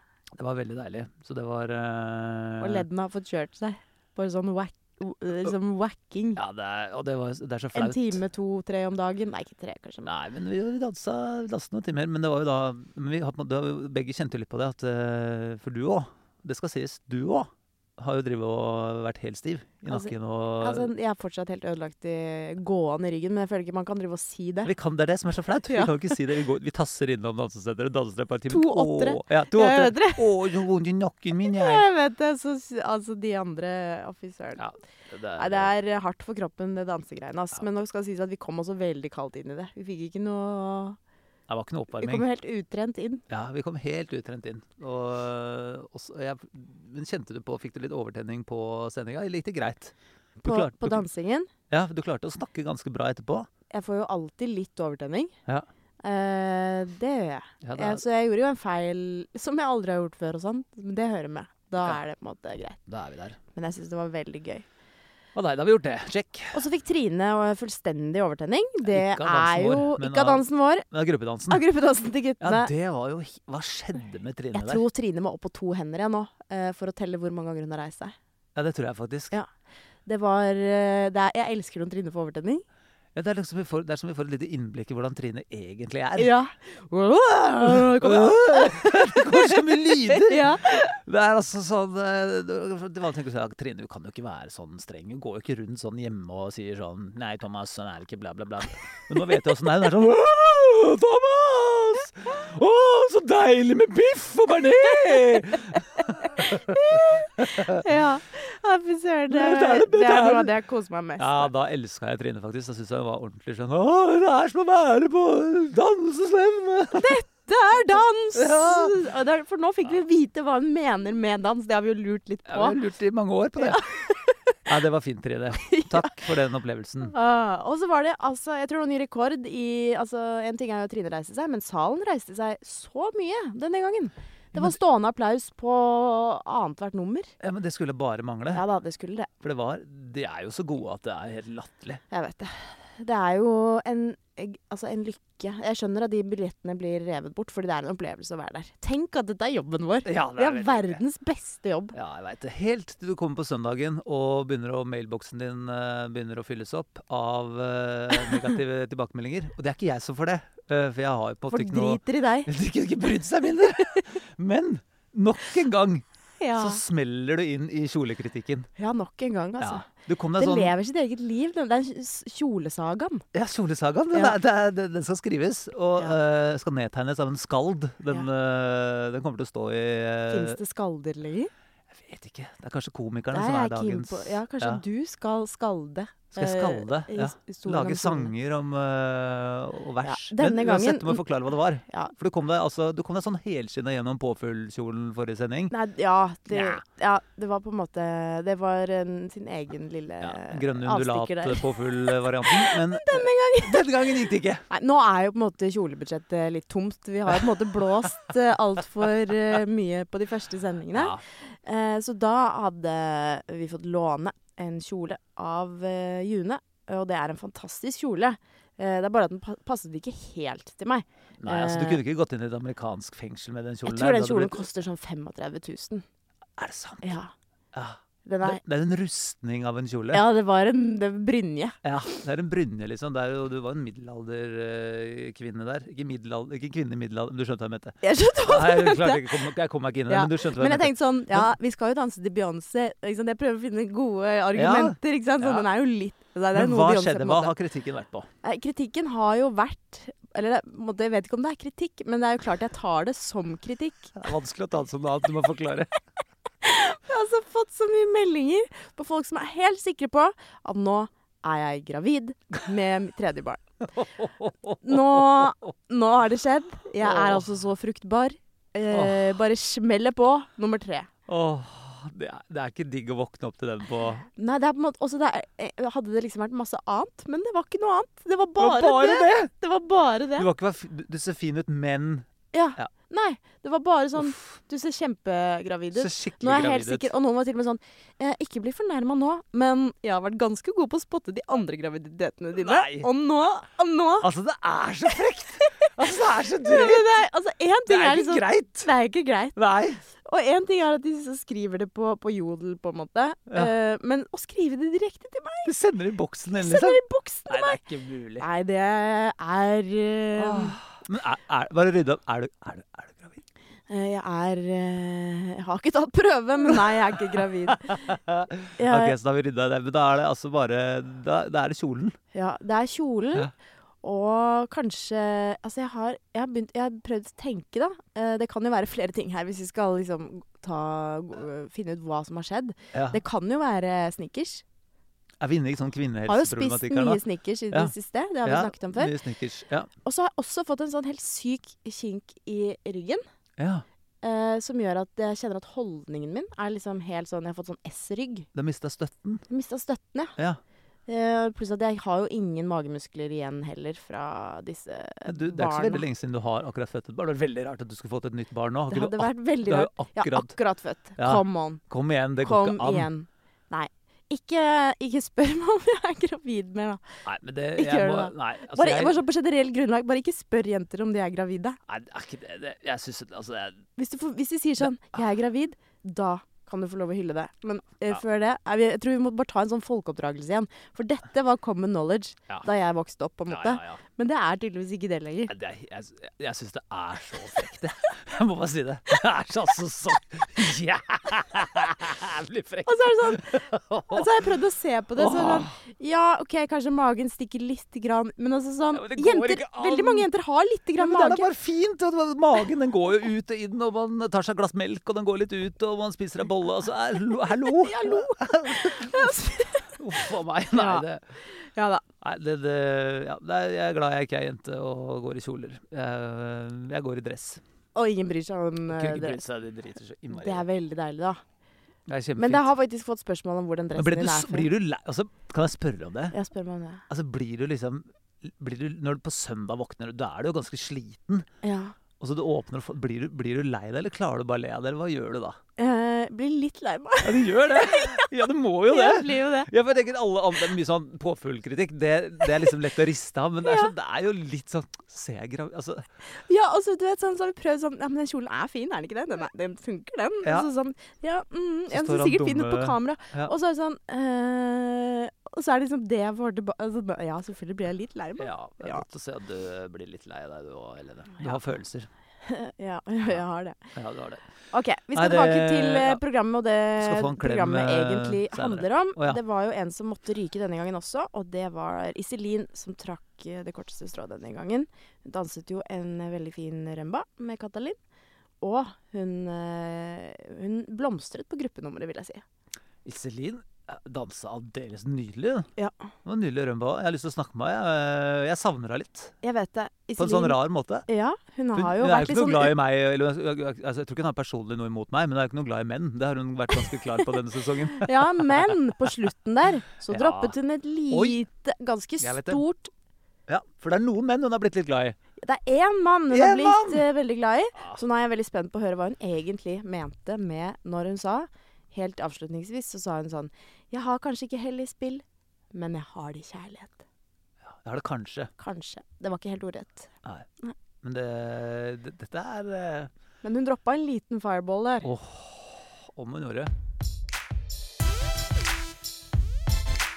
Det var veldig deilig. Så det var eh, Og leddene har fått kjørt seg. Bare sånn whack, o- liksom whacking. Ja, det er, og det, var, det er så flaut. En time, to-tre om dagen. Nei, ikke tre, kanskje. men- Nei, men vi, vi dansa, vi dansa noen timer. Men det var jo da men vi, har på en måte- det var jo- Begge kjente jo litt på det, at eh, for du òg, det skal sies, du òg har jo drevet og vært helt stiv i Altså, nakken og Altså, jeg er fortsatt helt ødelagt i gående i ryggen, men jeg føler ikke man kan drive og si det. vi kan, det er det som er så flaut. Vi Ja. kan jo ikke si det. Vi, går, vi tasser innom dansesenteret og danser et par timer. To Åh, åttere. Ja, to Jeg åttere. vet det. Å, så vondt i nakken min, jeg. Jeg vet det. Så, s- altså, de andre Ja, offisørene. det er, Nei, det er hardt for kroppen, det dansegreiene. ass. Ja. Men nå skal det sies at vi kom også veldig kaldt inn i det. Vi fikk ikke noe det var ikke noe Vi oppvarming. kom jo helt utrent inn. Ja, vi kom helt utrent inn. Og, og så, jeg, men kjente du på Fikk du litt overtenning på sendinga? Eller gikk det greit? Du På, klarte- på du- dansingen. Ja, for du klarte å snakke ganske bra etterpå. Jeg får jo alltid litt overtenning. Ja. Eh, det gjør jeg. Ja, da, Eh, så jeg gjorde jo en feil som jeg aldri har gjort før, og sånn. Men det hører med. Da Ja. er det på en måte greit. da er vi der. Men jeg syns det var veldig gøy. Å nei, da har vi gjort det. Sjekk. Og så fikk Trine og fullstendig overtenning. Det Ikke av dansen er jo vår, men ikke av av- dansen vår, Men gruppedansen. av gruppedansen til Ja, guttene. det var jo hi- Hva skjedde med Trine jeg der? tror Trine må opp på to hender jeg nå eh, for å telle hvor mange ganger hun har reist seg. Ja, det tror jeg faktisk. Ja. Det var eh, det er, Jeg elsker når Trine får overtenning. Ja, det, er liksom vi får, det er som vi får et lite innblikk i hvordan Trine egentlig er. Ja. Kom igjen. det går så mye lyder! ja. Det er altså sånn eh, det- Det var tenkt å si at Trine, du kan jo ikke være sånn streng. Hun går jo ikke rundt sånn hjemme og sier sånn Nei, Thomas, sånn er det ikke, bla, bla, bla. Men nå vet jeg åssen det er. Hun er sånn «Wow, Thomas! Å, så deilig med biff og bearnés! ja. ja fy søren. Det, Det er det- det det er er- noe av det jeg koser meg mest Ja, med. da elska jeg Trine, faktisk. Da syntes jeg hun var ordentlig sånn Å, det er som å være på danseslem! Det er dans! Ja. Og det er- For nå fikk vi vite hva hun mener med dans. Det har vi jo lurt litt Jeg har på. lurt i mange år på det. Nei, det var fint, Trine. Takk for den opplevelsen. Ah, og så var det altså Jeg tror det var ny rekord i altså, En ting er jo at Trine reiste seg, men salen reiste seg så mye denne gangen. Det var stående applaus på annethvert nummer. Ja, men det skulle bare mangle. Ja da, det skulle det. For det var De er jo så gode at det er helt latterlig. Jeg vet det. Det er jo en, altså en lykke. Jeg skjønner at de billettene blir revet bort, fordi det er en opplevelse å være der. Tenk at dette er jobben vår. Ja, det Vi er har veldig gøy. verdens beste jobb. Ja, jeg veit det. Helt til du kommer på søndagen og begynner å, mailboksen din eh, begynner å fylles opp av eh, negative tilbakemeldinger. Og det er ikke jeg som får det, eh, for jeg har jo på en måte Folk ikke noe driter i deg. De kunne ikke brydd seg mindre! Men nok en gang Ja, så smeller du inn i kjolekritikken. ja nok en gang, altså. Ja. Du kom Det deg sånn lever sitt eget liv, den den s- kjolesagaen. Ja, kjolesagaen. Den, Ja. er- det er- det- den skal skrives. Og Ja. eh, skal nedtegnes av en skald. Den, eh, den kommer til å stå i eh, Fins det skalder lenger? Jeg vet ikke. Det er kanskje komikerne Der er som er jeg keen dagens på. Ja, kanskje Ja. du skal skalde. Skal jeg eh, skalde? i Ja. s- i stolen om Lage solen. sanger om, eh, og vers. Ja, denne Men uansett, gangen- du må forklare hva det var. Ja. For du kom deg, altså, du kom deg sånn helskinna gjennom påfuglkjolen forrige sending. Nei, ja det, Nja. ja. Det var på en måte Det var en, sin egen lille Ja, eh, grønne avstikker der. undulat-påfuglvarianten. Men denne gangen. denne gangen gikk det ikke. Nei, nå er jo på en måte kjolebudsjettet litt tomt. Vi har jo på en måte blåst eh, altfor eh, mye på de første sendingene. Ja. Eh, så da hadde vi fått låne en kjole av eh, June, og det er en fantastisk kjole. Eh, det er bare at den pa passet ikke helt til meg. Nei, altså, du Eh, kunne ikke gått inn i et amerikansk fengsel med den Jeg kjolen. der, tror den da hadde kjolen du blitt- koster sånn 35 000. Er det sant? Ja. Ja. Den er, Det, det er en rustning av en kjole. ja, det var en det var brynje. Ja, det er en brynje, liksom. Det er jo, du var en middelalderkvinne der. Ikke, middelalder, ikke kvinne i middelalder, men du skjønte hva jeg mente. Jeg skjønte hva Nei, du jeg, mente. klarte ikke, jeg kom- jeg kom meg ikke inn i det, Ja, men du skjønte hva Men jeg jeg mente. tenkte sånn, ja, vi skal jo danse til Beyoncé. Ikke sant? Jeg prøver å finne gode argumenter. ikke sant? Ja. Så den er jo litt det er Men noe hva Beyoncé på skjedde? en Hva måte. har kritikken vært på? Eh, Kritikken har jo vært eller det er- på en måte, Jeg vet ikke om det er kritikk, men det er jo klart jeg tar det som kritikk. Det er vanskelig å ta det som noe annet, du må forklare. Jeg har altså fått så mye meldinger på folk som er helt sikre på at nå er jeg gravid med mitt tredje barn. Nå, nå har det skjedd. Jeg er Åh. altså så fruktbar. Eh, bare smeller på nummer tre. Åh, det er, det er ikke digg å våkne opp til den på Nei, det er på en måte også det er, eh, Hadde det liksom vært masse annet, men det var ikke noe annet. Det var bare, det. Det var bare det. Du, var ikke, bare fi- du- du ser fin ut, men Ja. Ja. Nei, det var bare sånn uff, Du ser kjempegravid så ut. skikkelig Nå er jeg helt gravid ut. sikker, og noen var til og med sånn eh, Ikke bli fornærma nå, men jeg har vært ganske god på å spotte de andre graviditetene dine. Nei. Og nå, og nå Altså, det er så frekt! Altså, det er så Ja, drøyt! men det er, altså, en Det ting er er ikke liksom greit! Det er ikke greit. Nei. Og én ting er at de så skriver det på, på Jodel, på en måte. Ja. Eh, men å skrive det direkte til meg, Du sender i boksen din, sender liksom. det i boksen til Nei, det meg! er ikke mulig. Nei, det er eh, Åh. Men er, er, bare rydde opp. Er du, er, du, er du gravid? eh, Jeg er eh, Jeg har ikke tatt prøve, men nei, jeg er ikke gravid. Jeg, Ok, så da har vi rydda det. Men da er det altså bare Da, da er det kjolen. Ja, det er kjolen. Ja. Og kanskje Altså, jeg har, jeg, har begynt, jeg har prøvd å tenke, da. Eh, Det kan jo være flere ting her, hvis vi skal liksom ta, gå- finne ut hva som har skjedd. Ja. Det kan jo være snickers. Er vi inne i sånn Har jo spist kvinnehelseproblematikk her nå? mye snickers i det Ja. siste. Det har vi Ja, snakket om før. Mye snickers. Ja. Og så har jeg også fått en sånn helt syk kink i ryggen. ja. eh, som gjør at jeg kjenner at holdningen min er liksom helt sånn Jeg har fått sånn S-rygg. Du har mista støtten. Jeg Mista støtten, jeg. Ja. Eh, pluss at jeg har jo ingen magemuskler igjen heller fra disse Du, det er ikke så barna. veldig lenge siden du har akkurat født et barn. Det var veldig rart at du skulle fått et nytt barn nå. Har Det ikke hadde du ak- vært veldig du har rart. jo Jeg har akkurat akkurat født. Ja. Come on. Kom igjen, det går Kom ikke an. igjen. Nei. Ikke, ikke spør meg om jeg er gravid mer, da. Nei, men det, Ikke jeg gjør må, det, nei, altså, Bare, jeg, bare sånn på generell grunnlag, bare ikke spør jenter om de er gravide. nei, det er ikke det, det Jeg syns altså, det er- Hvis, du får, hvis de sier sånn 'jeg er gravid', da kan du få lov å hylle det. Men eh, Ja. før det jeg, jeg tror vi må bare ta en sånn folkeoppdragelse igjen. For dette var common knowledge Ja. da jeg vokste opp, på en Ah. ja, måte. ja, ja. Men det er tydeligvis ikke det lenger. Nei, Det er, jeg jeg syns det er så frekt, det. Jeg må bare si det. Det er så- altså så jævlig frekt. Og så er det sånn Og så har jeg prøvd å se på det. Så er det sånn, ja, OK, kanskje magen stikker litt, grann, men altså sånn Ja, men det går jenter, ikke an. Veldig mange jenter har litt Ja, grann men det er da mage. bare fint. Og det- magen den går jo ut og inn, og man tar seg et glass melk, og den går litt ut, og man spiser en bolle. Altså, hallo! hallo. Uff a meg. Nei, Ja. det, Ja da. nei det, det, ja, det er, jeg er glad jeg ikke er jente og går i kjoler. Jeg, jeg går i dress. Og ingen bryr seg om eh, Kunne ikke det. brydd seg, de driter så innmari. i Det er Det veldig deilig, da. Det er kjempefint. Men jeg har faktisk fått spørsmål om hvor den Men dressen blir din du, er s- fra. blir du lei altså, Kan jeg spørre om det? Jeg spør meg om det. Altså, blir du liksom blir du, Når du på søndag våkner, da er du jo ganske sliten. Ja. Og så du åpner, og får- blir du, blir du lei deg, eller klarer du bare å le av det? eller Hva gjør du da? Eh, blir litt lei meg. Ja, du gjør det! Ja, du må jo det! Jeg blir jo det. Ja, for jeg tenker alle andre, Mye sånn påfuglkritikk, det, det er liksom lett å riste av, men det er, sånn, det er jo litt sånn Ser jeg gravid altså, Ja, og så du vet sånn, så har vi prøvd sånn Ja, men den kjolen er fin, er den ikke det? Den, er, den funker, den. Ja. Og så sånn Ja, mm, Så en står ser han sikkert fin ut på dumme- kamera. Ja. Og så er det sånn eh, Og så er det liksom det jeg får tilbake altså, ba- Ja, selvfølgelig blir jeg litt lei meg. Ja, det er Ja. godt å se at du blir litt lei deg, du òg, Helene. Du har følelser. Ja, jeg har det. Ja, du har det. OK, vi Nei, skal det- tilbake til eh, ja. programmet og Skal få en det klem, programmet eh, egentlig senere. handler om. Å, ja. Det var jo en som måtte ryke denne gangen også, og det var Iselin som trakk eh, det korteste strået denne gangen. Hun danset jo en eh, veldig fin remba med Katalin. Og hun, eh, hun blomstret på gruppenummeret, vil jeg si. Iselin eh, dansa aldeles nydelig. hun. Ja. Det var en Nydelig rømba. Jeg har lyst til å snakke med henne. jeg. Eh, Jeg savner henne litt. Jeg vet det. På en sånn rar måte. Ja, hun Hun, har jo hun er jo vært ikke litt noe sånn glad i meg. Eller, altså, jeg tror ikke hun har personlig noe imot meg, men hun er jo ikke noe glad i menn. Det har hun vært ganske klar på denne sesongen. Ja, men på slutten der så Ja. droppet hun et lite, ganske Jeg vet det. stort Ja, For det er noen menn hun har blitt litt glad i. Det er én mann hun har Én blitt eh, veldig glad i. Så nå er jeg veldig spent på å høre hva hun egentlig mente med når hun sa Helt avslutningsvis så sa hun sånn Jeg har kanskje ikke hell i spill, men jeg har det i kjærlighet. Det har det kanskje. Kanskje. Det var ikke helt ordrett. Men det, det, dette er eh, Men hun droppa en liten fireball der. om hun gjorde.